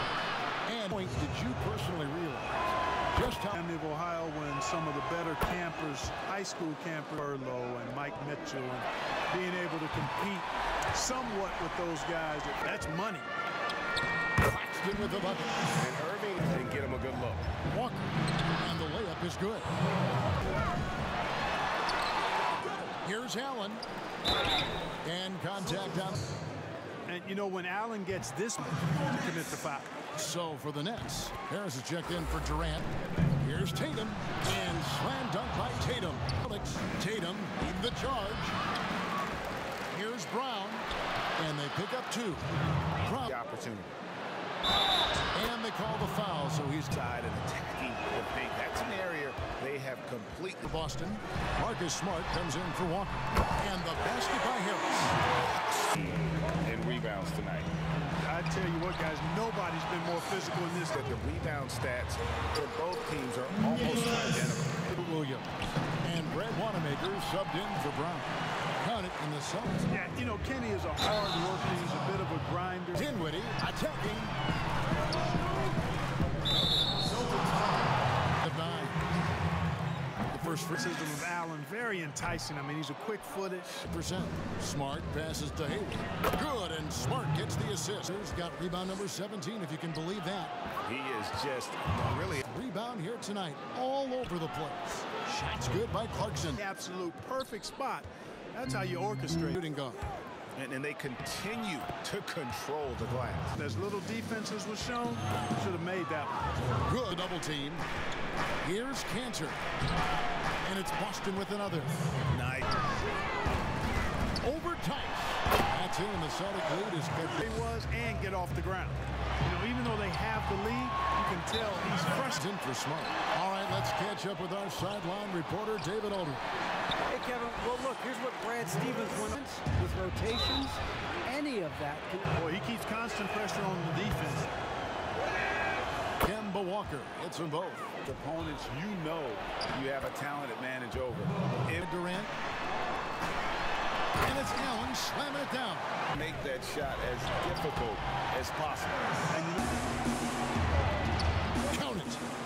And point, did you personally realize just how Miami of Ohio when some of the better campers, high school campers, Burlow and Mike Mitchell, and being able to compete somewhat with those guys, that's money. Claxton with the bucket. And Irving can get him a good look. Walker. And the layup is good. Here's Allen. And contact on. And you know, when Allen gets this to commit the foul. So for the Nets, Harris is checked in for Durant. Here's Tatum. And slam dunk by Tatum. Alex Tatum lead the charge. Here's Brown. And they pick up two. Brown. The opportunity. And they call the foul, so he's tied and attacking the paint. That's an area they have completely. Boston. Marcus Smart comes in for Walker. And the basket by Harris. And rebounds tonight. I tell you what, guys, nobody's been more physical in this. That the rebound stats for both teams are almost identical. Williams. And Brad Wanamaker subbed in for Brown. Count it in the Celtics. Yeah, you know, Kenny is a hard worker. He's a bit of a grinder. Dinwiddie attacking. The first free Criticism of Allen, very enticing. I mean, he's a quick-footed. percent. Smart passes to Haley. Good, and Smart gets the assist. He's got rebound number 17, if you can believe that. He is just really Rebound here tonight, all over the place. Shots good by Clarkson. Absolute perfect spot. That's how you orchestrate. Shooting guard. And, and they continue to control the glass. As little defenses was shown, should have made that one. Good double team. Here's Kanter. And it's Boston with another. Nice. Over tight. That's in. The Celtic lead is He good. was and get off the ground. You know, even though they have the lead, you can tell he's frustrated. for Smart. All right, let's catch up with our sideline reporter, David Aldridge. Hey, Kevin, well, look, here's what Brad Stevens went with rotations. Any of that can Boy, he keeps constant pressure on the defense. Kemba Walker hits them both. Opponents, you know you have a talented advantage over. And Durant. And it's Allen slamming it down. Make that shot as difficult as possible. Count it.